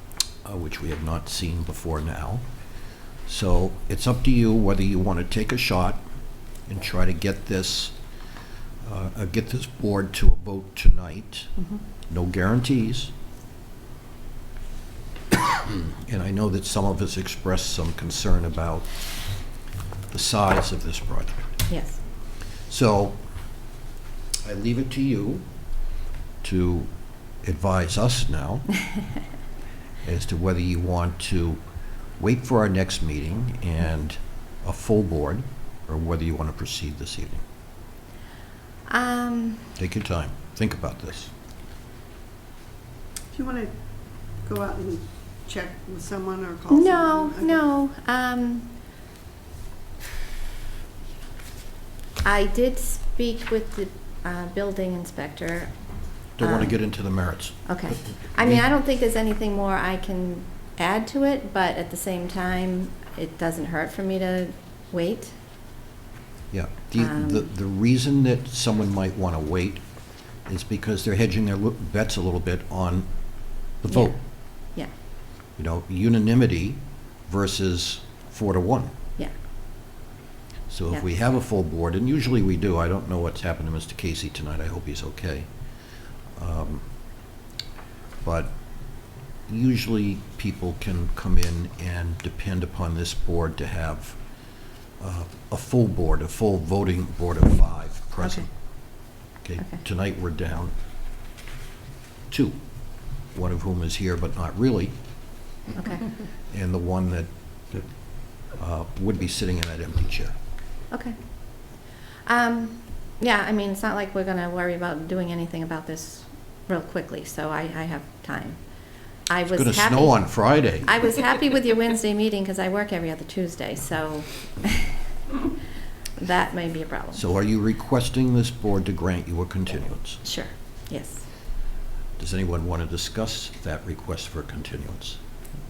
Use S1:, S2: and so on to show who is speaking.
S1: uh, which we have not seen before now. So it's up to you whether you want to take a shot and try to get this, uh, uh, get this board to a vote tonight.
S2: Mm-hmm.
S1: No guarantees. And I know that some of us expressed some concern about the size of this project.
S2: Yes.
S1: So I leave it to you to advise us now as to whether you want to wait for our next meeting and a full board, or whether you want to proceed this evening.
S2: Um,
S1: Take your time, think about this.
S3: If you want to go out and check with someone or call
S2: no,
S3: someone. okay.
S2: no. Um, I did speak with the uh, building inspector.
S1: Don't want to
S2: Um,
S1: get into the merits.
S2: Okay. I mean, I don't think there's anything more I can add to it, but at the same time, it doesn't hurt for me to wait.
S1: Yeah, the, the,
S2: Um,
S1: the reason that someone might want to wait is because they're hedging their lo- bets a little bit on the
S2: Yeah.
S1: vote.
S2: Yeah,
S1: You know, unanimity versus four to one.
S2: yeah.
S1: So
S2: Yeah.
S1: if we have a full board, and usually we do, I don't know what's happened to Mr. Casey tonight, I hope he's okay. Um, But usually people can come in and depend upon this board to have uh, a full board, a full voting board of five present. Okay,
S2: Okay.
S1: tonight we're down two, one of whom is here but not really,
S2: Okay.
S1: and the one that uh, would be sitting in that empty chair.
S2: Okay. Um, yeah, I mean, it's not like we're gonna worry about doing anything about this real quickly, so I, I have time. I was
S1: It's going to
S2: happy.
S1: snow on Friday.
S2: I was happy with your Wednesday meeting, because I work every other Tuesday, so that may be a problem.
S1: So are you requesting this board to grant you a continuance?
S2: Sure, yes.
S1: Does anyone want to discuss that request for continuance?